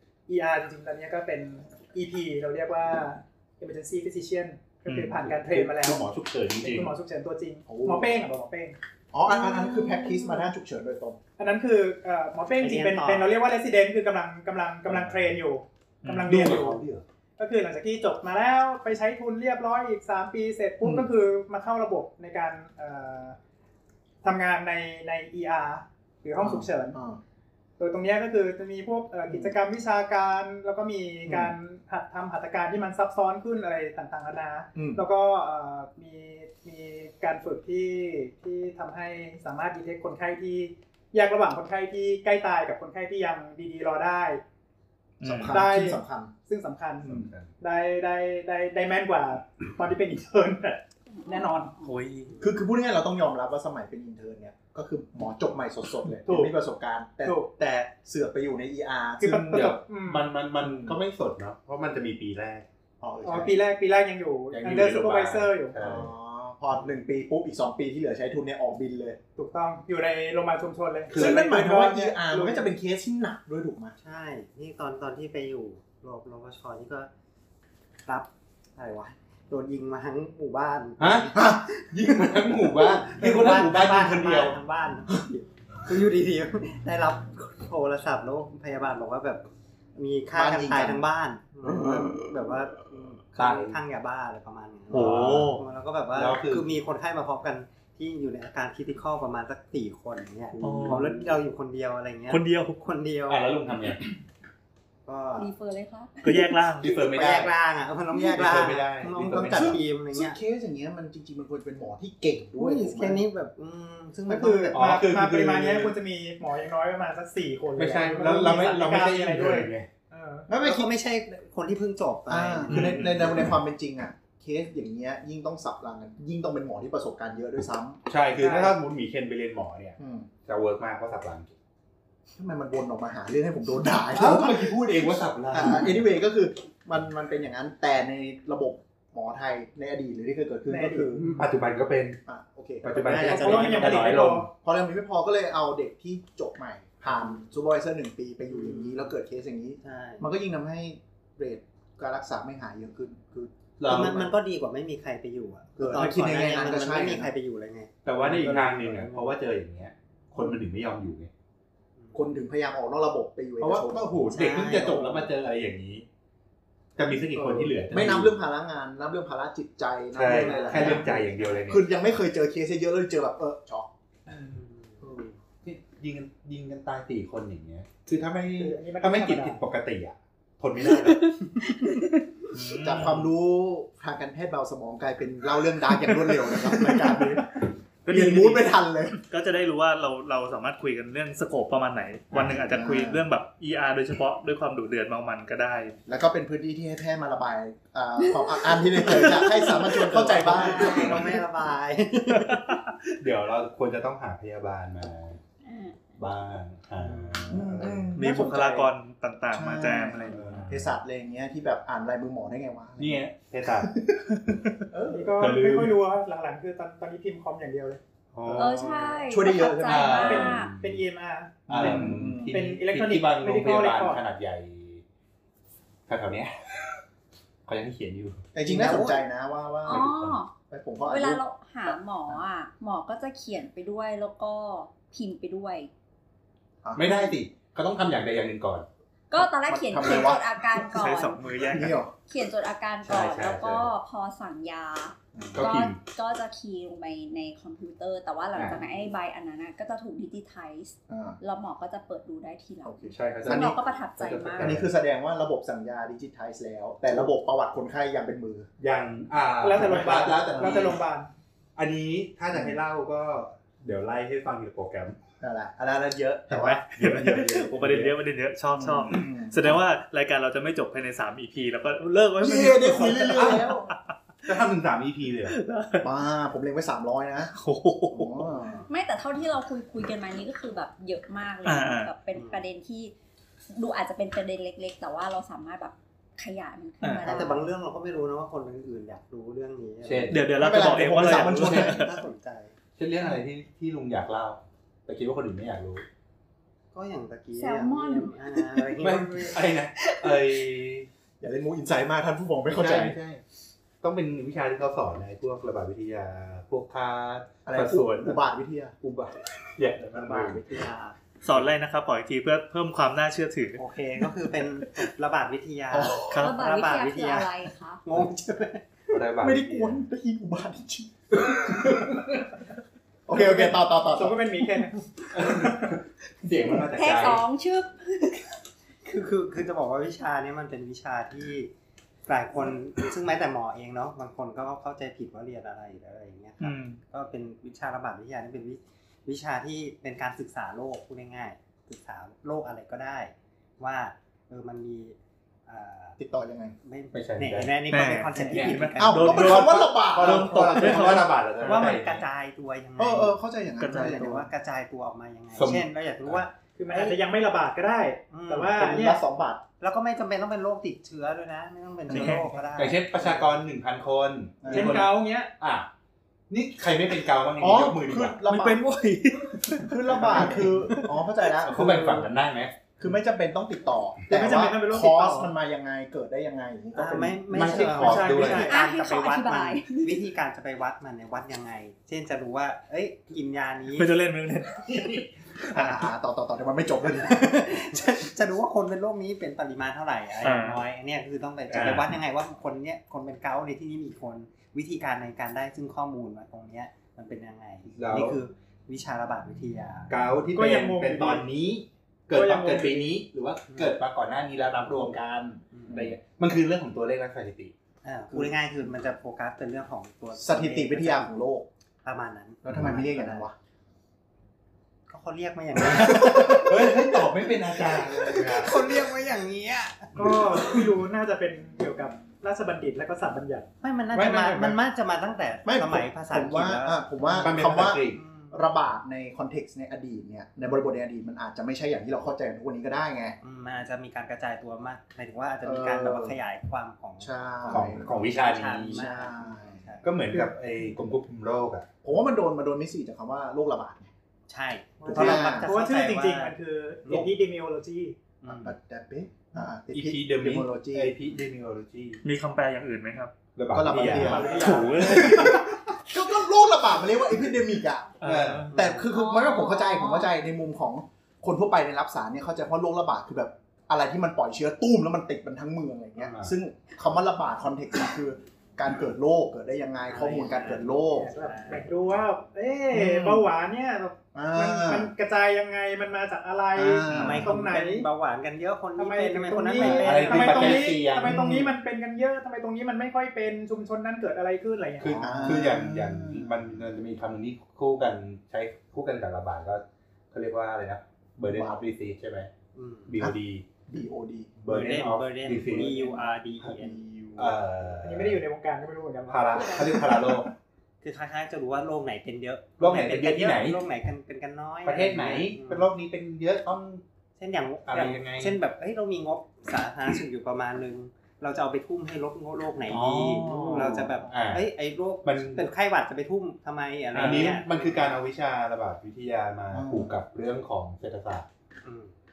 ER จริงๆตอนนี้ก็เป็น EP เราเรียกว่า Emergency Physician ก็คือผ่านการเทรนมาแล้ว คุณหมอฉุกเฉินจ เป็น ริง คุณหมอฉุกเฉินตัวจริง หมอเป้งอ่ะบอกหมอเป้ง อ๋ออันอันนั้นคือ practice มาด้านฉุกเฉินโดยตรง อันนั้นคือเอ่อหมอเป้งจริงๆเป็นเป็นเราเรียกว่า resident คือกำลังกำลังกำลังเทรนอยู่กำลัง ๆ เรียน กั อบ ยู่ เขาก็คืด้วยเหรออหลังจากที่จบมาแล้วไปใช้ทุนเรียบร้อยอีก 3 ปีเสร็จปุ๊บ อืม ก็คือมาเข้าระบบในการเอ่อทำงานในใน ER หรือห้องฉุกเฉิน อ่า โดยตรงเนี้ยก็คือจะมีพวกเอ่อกิจกรรมวิชาการแล้วก็มีการหัดทำหัตถการที่มันซับซ้อนขึ้นอะไรต่างๆนานา อืม แล้วก็เอ่อมีมีการฝึกที่ที่ทำให้สามารถดีเทคคนไข้ที่แยกระหว่างคนไข้ที่ใกล้ตายกับคนไข้ที่ยังดีๆรอได้ อืม สำคัญ ได้ ที่สำคัญ ซึ่งสำคัญ อืม ได้ได้ได้ได้แม่นกว่าตอนที่เป็นอีเทิร์น แน่นอน โอ้ย คือคือพูดง่ายๆเราต้องยอมรับว่าสมัยเป็นอินเทอร์เนี่ยก็คือหมอจบใหม่สดๆเลย ถูก ยังไม่มีประสบการณ์ แต่ ถูก แต่เสือกไปอยู่ใน ER คือ ซึ่ง ประ เดี๋ ส ยว บอืม มันมันมันก็ไม่สดเนอะเพราะมันจะมีปีแรก อ๋อ อ๋อ ใช่ ปีแรกปีแรกยังอยู่ ยัง under supervisor อยู่ ใช่ อ๋อพอหนึ่งปีปุ๊บอีกสองปีที่เหลือใช้ทุนเนี่ยออกบินเลย ถูกต้องอยู่ในโรงพยาบาลชุมชนเลย ซึ่งนั่นหมายความว่า เย ER มันก็จะเป็นเคสที่หนักด้วยถูกไหม ใช่ นี่ตอนตอนที่ไปอยู่โรงรพชนี่ก็รับอะไรวะโดนยิงมาทั้งหมู่บ้าน ฮะยิ่งมาทั้งหมู่บ้านยิ่งคนทั้งหมู่บ้านยิงคนเดียว ทั้งบ้านคืออยู่ดีๆได้รับโทรศัพท์แล้วพยาบาลบอกว่าแบบ มีค่ากันตายทั้งบ้าน แบบว่า ตาย ทั้งยาบ้าอะไรประมาณนี้ โอ้ แล้วก็แบบว่า แล้วคือ คือมีคนไข้มาพร้อมกันที่อยู่ในอาการคริติคอลประมาณสักสี่คนเนี่ย อ๋อ แล้วเราอยู่คนเดียวอะไรเงี้ย คนเดียว คนเดียว อ่ะแล้วลุงทำไง ก็ ก็ รีเฟอร์เลยค่ะ ก็แยกร่าง ดีเฟอร์ไม่ แย ได้ กร่างอ่ะเออมันต้องแยกร่าง ไม่ได้ มันต้องต้องจัดทีมอะไร ซึ่ง เงี้ย เคสอย่างเงี้ยมันจริงๆมันควรจะเป็นหมอที่เก่งด้ ด้ ว วย ย ถูกไหม แค่นี้แบบอืมซึ่งมั ก็ นต้ คื อง อ แบบ มา คือ มาปริมาณ คือ เนี้ยควรจะมีหมออย่างน้อยประมาณสักสี่คนเลย ไม่ใช่ อะ แล้วเราไม่เราไม่ใช่ อะไรอินเทอ ด้วย ร์ไง เออ ไม่ไม่ ไม่ คิด ไม่ใช่คนที่เพิ่งจบไป อ่า อืม คือในในในในความเป็นจริงอ่ะ เคสอย่างเงี้ยยิ่งต้องสับรางกันยิ่งต้องเป็นหมอที่ประสบการณ์เยอะด้วยซ้ ใช่คือถ้าถ้าสมมติหมีเคนไปเรียนหมอเนี่ย ำ จะเวิร์กมากเพราะสับหลัง ทำไมมันวนออกมาหาเรื่องให้ผมโดนด่าอีก แล้ แล้วว เมื่อกี้พูดเองว่าสับหลัง อ่า anyway ก็คือมันมันเป็นอย่างนั้นแต่ในระบบหมอไทยในอดีตหรือที่เคยเกิดขึ้น ในอก็ดีต คือ ปัจจุบันก็เป็น อ่ะโอเค ปัจจุบัน น่าจะ เพราะว่ามันยังผลิตไม่พอ พอเรื่องนี้ไม่พอก็เลยเอาเด็กที่จบใหม่ ผ่านซูเปอร์วิเซอร์หนึ่งปีไปอยู่อย่างนี้แล้วเกิดเคสอย่างนี้ ใช่ มันก็ยิ่งทำให้เรทการรักษาไม่หายเยอะขึ้นคือ แต่มันมันก็ดีกว่าไม่มีใครไปอยู่อ่ะ เออคิดในแง่นั้นก็ มัน ใช่ ไม่มีใครไปอยู่เลยไง แต่ว่าในอีกทางหนึ่งอ่ะเพราะว่าเจออย่างเงี้ย คนมันถึงไม่ยอมอยู่ไง คนถึงพยายามออกนอกระบบไปอยู่เอกเพราะว่า ชน ก็โหเด็กเพิ่งจะจบแล้วมาเจออะไรอย่างนี้ จะมีสักกี่คนที่เหลือจะ ไม่นับเรื่องภาระงาน นับเรื่องภาระจิตใจนับ ใช่ เรื่องอะไรหลาย แค่ ๆอ เรื่อย่าง งใจอย่างเดียวเลยเนี่ย คือยังไม่เคยเจอเคสเยอะๆเลยเจอแบบเออช็อก ที่ยิงกันยิงกันตายสี่คนอย่างเงี้ย คือถ้าไม่ คืออันนี้มันก็ ถ้าไม่ ธรรมดา จิตผิดปกติอ่ะทนไม่ได้หรอก จากความรู้ทางการแพทย์เบาสมองกลายเป็นเล่าเรื่องดาร์กอย่างรวดเร็ว นะครับรายการนี้ ก็ เรียนมูดไม่ทันเลย ก็จะได้รู้ว่าเราเราสามารถคุยกันเรื่องสโคปประมาณไหน วันหนึ่งอาจจะคุยเรื่องแบบ ER โดยเฉพาะด้วยความดุเดือดเมามันก็ได้ แล้วก็เป็นพื้นที่ที่ให้แพทย์มาระบายอ่าความอัดอั้นที่ในเกิดจากให้สามัญชนเข้าใจบ้าง เราไม่ระบาย เดี๋ยวเราควรจะต้องหาพยาบาลมา บ้างหาอะไร มีบุคลากรต่างๆ มาแจมอะไรอย่างเงี้ย เภสัชอะไรอย่างเงี้ยที่แบบอ่านลายมือหมอได้ไงวะ เนี่ยเพศศาสตร์ นี่ก็ แต่ลืม ไม่ค่อยรู้ว่าหลังๆ คือตอนตอนนี้พิมพ์คอมอย่างเดียวเลย เออใช่ ช่วยได้เยอะใช่ไหม ประทับใจมาก เป็น EMR อ่า เป็นเป็นที่อิเล็กทรอนิกส์ ที่บางโรงพ medical ยาบาล record ขนาดใหญ่แถวๆเนี้ย เขายังเขียนอยู่ แต่จริงน่าสนใจนะว่าว่า อ๋อ ไปผมก็อ่น เวลา รูป เราหาหมออ่ะ หมอก็จะเขียนไปด้วยแล้วก็พิมพ์ไปด้วย ไม่ได้สิเขาต้องทำอย่างใดอย่างหนึ่งก่อน ก็ตอนแรกเขียน ทำไงวะ เขียนจดอาการก่อน ใช้สองมือแยกกัน นี่เหรอ เขียนจดอาการก่อน ใช่ใช่ แล้วก็พอสั่งยา ก็ ก็ พิมพ์ ก็จะคีย์ลงไปในคอมพิวเตอร์ แต่ว่าหลังจากนั้นไอ้ใบอันนั้นนะก็จะถูกดิจิทัลส์ อ่า แล้วหมอก็จะเปิดดูได้ทีหลัง ใช่เขาจะ ซึ่งเราก็ประทับใจมาก อันนี้คือแสดงว่าระบบสัญญาดิจิทัลแล้ว แต่ระบบประวัติคนไข้ยังเป็นมือ อย่างอ่า แล้วแต่โรงพยาบาล แล้วแต่ แล้วแต่โรงพยาบาล อันนี้ถ้าจะให้เล่าก็เดี๋ยวไล่ให้ฟังเกี่ยวกับโปร แกรม นั่นแหละอันนั้นเยอะ แต่ เห็นไหม ว่า เยอะเยอะเยอะประเด็นเยอะประเด็นเยอะชอบชอบแสดงว่ารายการเราจะไม่จบภายใน 3 EP แล้วก็เลิกไว้ไม่ เย่ได้คุยเรื่อยๆแล้ว จะทำถึงสาม EP เลยเหรอ มาผมเล็งไว้สามร้อยนะ โอ้โห อ๋อ ไม่แต่เท่าที่เราคุยคุยกันมานี่ก็คือแบบเยอะมากเลย อ่าๆ แบบเป็นประเด็นที่ ดูอาจจะเป็นประเด็นเล็ก ๆ แต่ว่าเราสามารถแบบขยายมันขึ้นมา อ่า ได้ แต่บางเรื่องเราก็ไม่รู้นะว่าคนอื่นๆอยากรู้เรื่องนี้ เช่น เดี๋ยวเดี๋ยวเราจะบอกเองว่าเราอยากรู้ ถ้าสนใจ เช่นเรื่องอะไรที่ที่ลุงอยากเล่า แต่คิดว่าคนอื่นไม่อยากรู้ ก็อย่างตะกี้ แซลมอน อ่าอะไรเงี้ ไม่ ย ไอ้นะไอ้ อย่าเล่นมูอินไซด์มากท่านผู้ฟังไม่เข้าใจ ช่ช่ต้องเป็นวิชาที่เขาสอนในพวกระบาดวิทยา พวกคา อะไร สัดส่วน อุบาทวิทยา อุบัติอย่า ระ ระ บา บา ด ด วิทยา สอนอะไรนะครับขออีกทีเพื่อเพิ่มความน่าเชื่อถือ โอเค ก็คือเป็นระบาดวิทยา อ๋อ ครับ ระบาดวิทยา ระบาดคือวิยทา อะไรคะ งงใช่ไหม ระบาด ไม่ได้กวน ได้ยินอุบาทจริงโอเคโอเคต่อต่อต่อ สมก็เป็นหมีเคน เสียงมันมาจาก เทค ใจ สองชึบ คือคือคือจะบอกว่าวิชาเนี้มันเป็นวิชาที่หลายคนซึ่งแม้แต่หมอเองเนาะบางคนก็เข้าใจผิดว่าเรียนอะไรหรืออะไรอย่างเงี้ยค อืมรับก็เป็นวิชาระบาดวิทยานี่เป็นวิวิชาที่เป็นการศึกษาโรคพูดง่ายๆศึกษาโรคอะไรก็ได้ ว่าเออมันมีเอ่อ ติดต่อยังไง ไม่ ไม่ใช่ เนี่ย ไม่ใช่ แน่นี่ก็เป็นคอนเซ็ปต์ที่ผิดเหมือนกัน อ้าว โด ก็ น เป็นคำว่าระบาด พอเราพอเราใช้คำว่าระบาดเราจะ ว่า เข้ มัน ใจ กระจายตัวยังไง เออเออเข้าใจอย่างนั้น กระจาย หตัมายถึง ว ว่ากระจายตัวออกมายังไง สม เช่นเราอยากรู้ว่า คือมันอาจจะยังไม่ระบาดก็ได้ อืม แต่ว่า คน เนี่ ละ ย สองบาท แล้วก็ไม่จำเป็นต้องเป็นโรคติดเชื้อด้วยนะ ไม่ต้องเป็นเชื้อโรคก็ได้ อย่างเช่นประชากรหนึ่งพันคน เช่นเกาเงี้ย อ่ะนี่ใครไม่เป็นเกาบ้างเนี่ย อ๋อย กมือดี คือกว่า ระ ไม่ บา เป็ ด นเว้ย คือระบาดคืออ๋อเข้าใจแล้ว เขาแบ่งฝั่งกันได้ไหม คือไม่จำเป็นต้องติดต่อ แต่ แต่ ไม่จำเป็น ว่า ต้องคเป็นโรคติด อ ต่อ สมันมายังไงเกิดได้ยังไงอย่างนี้ก็ อ่า เป็น ไม่ไม่ ไม่ใช่ เชิง ของ ใช่ไม่ ด้วย ใช่ วิธีอ่ะให้เขาการจะไปวัด อธิบามัน ย วิธีการจะไปวัดมันเนี่ยวัดยังไง เช่นจะรู้ว่า เอ้ยกินยานี้ ไม่ต้องเล่นไม่ต้องเล่น อ่าอ่าต่อต่อต่อแต่มันไม่จบเลยดิ จะจะดูว่าคนเป็นโรคนี้เป็นปริมาณเท่าไหร่อะไรอย่างน้อยอันเนี้ยคือต้องไปจะไปวัดยังไงว่าคนเนี้ยคนเป็นเกาต์ในที่นี้มีคนวิธีการในการได้ซึ่งข้อมูลมาตรงเนี้ยมันเป็นยังไงนี่คือวิชาระบาดวิทยา เกาที่ ก็ เป็ ยั น งงง เป็นตอนนี้ เกิด ก็ยั ปัก งงง เกิดปีนี้ หรือว่าเกิดมาก่อนหน้านี้แล้วรับรวมกันอะไรเงี้ยมันคือเรื่องของตัวเลขและสถิติ เออพูดง่ายๆคือมันจะโฟกัสเป็นเรื่องของตัว สถิติวิทยาของโลก ประมาณนั้น แล้วทำไมไม่เรียกอย่างนั้นวะ ก็เขาเรียกมาอย่าง นี้น เฮ้ยให้ตอบไม่เป็นอาจารย์เลยอะ เขาเรียกมาอย่างนี้อะ ก็ไม่รู้น่าจะเป็นเกี่ยวกับราชบัณฑิตและก็ศาสตร์บัญญัติ ไม่มันน่า ไม่ จะ ไม่ มา ไม่ มันน่าจะมาตั้งแต่ ไม่ สมัยภาษา ผ อั ม งกฤษ ว่า แล้ว อ่ะผมว่า มันเป็น คำว่า ภษอังกฤษ อืม ระบาดในคอนเท็กซ์ในอดีตเนี่ยในบริบทในอดีตมันอาจจะไม่ใช่อย่างที่เราเข้าใจกันทุกวันนี้ก็ได้ไง อืมมันอาจจะมีการกระจายตัวมากหมายถึงว่าอาจจะมีการแบบว่าขยายความของ ใช่ ของของวิชานี้ นี้มากใช่ ก็เหมือนกับไอ้กรมควบคุมโรคอะ ผมว่ามันโดนมันโดนมิสซีจากคำว่าโรคระบาดไง ใช่ เพราะ เพราะเรามัก แต่ จะ เพราะว่าชื่อจ เข้าใจ ริงๆว่ามันคือ epidemiology อืม แบบแบบเป๊ะอ่า Epidemiology โมโลจี epidemiology มีคำแปลอย่างอื่นไหมครับ ระบาด ก็ระบาด วิท วิท ยา ยา ถูเว้ย ก็ก็โรคระบาดมันเรียกว่าเอพิเดมิกอ่ะ เออ แต่คือคือ อ๋อ ไม่ว่าผมเข้าใจผมเข้าใจในมุมของคนทั่วไปในรับสารเนี่ยเข้าใจว่าโรคระบาดคือแบบอะไรที่มันปล่อยเชื้อตุ้มแล้วมันติดมันทั้งเมืองอะไรเงี้ย อ่า ซึ่งคำว่าระบาดคอนเทกต์คือ การเกิดโรคเกิดได้ยังไงข้อมูลการเกิดโรค แบบแบ่งดูว่า เอ๊ะ อืม เบาหวานเนี่ยแบบ อ่า มันมันกระจายยังไงมันมาจากอะไร อ่า ทำไม ตรงไหน เป็เบาหวานกันเยอะคนนี้ ทำไม เป็น ถึ ทำ งตรไมคน ง นั้น นี้ ไม่เป็น อะไร ทำไม ที่ ตรง ปัจนี้จัยเสี่ยง ทำไมตรงนี้มันเป็นกันเยอะทำไมตรงนี้มันไม่ค่อยเป็นชุมชนนั้นเกิดอะไรขึ้นอะไรอย่างเงี้ย คือ อ่า คืออย่างอย่างมันมันจะมีคำหนึงที่คู่กันใช้คู่กันกับระบาดก็เขาเรียกว่าอะไรนะ burden of disease ใช่ไหม อืม BOD BOD burden of burden B disease U R D E N เอ่ อันนี้ไม่ได้อยู่ในวงการก็ไม่รู้เหมือนกันว่า ภาระเขาเรียกภาระโลก คือคล้ายๆจะรู้ว่าโรคไหนเป็นเยอะ โรคไหนเป็นเยอะที่ไหน โรคไหนกันเป็นกันน้อย ประเทศไหน อืม เป็นโรคนี้เป็นเยอะต้อง เช่นอย่าง อะไรยังไง เช่นแบบเอ้ยเรามีงบสาธารณสุขอยู่ประมาณนึง เราจะเอาไปทุ่มให้ลดโรคไหนดี อ๋อ เราจะแบบ อ่า เอ้ยไอ้โรค มัน เป็นไข้หวัดจะไปทุ่มทำไมอะไร อันนี้ เงี้ย มันคือการเอาวิชาระบาดวิทยามา อืม ผูกกับเรื่องของเศรษฐศาสตร์ อืม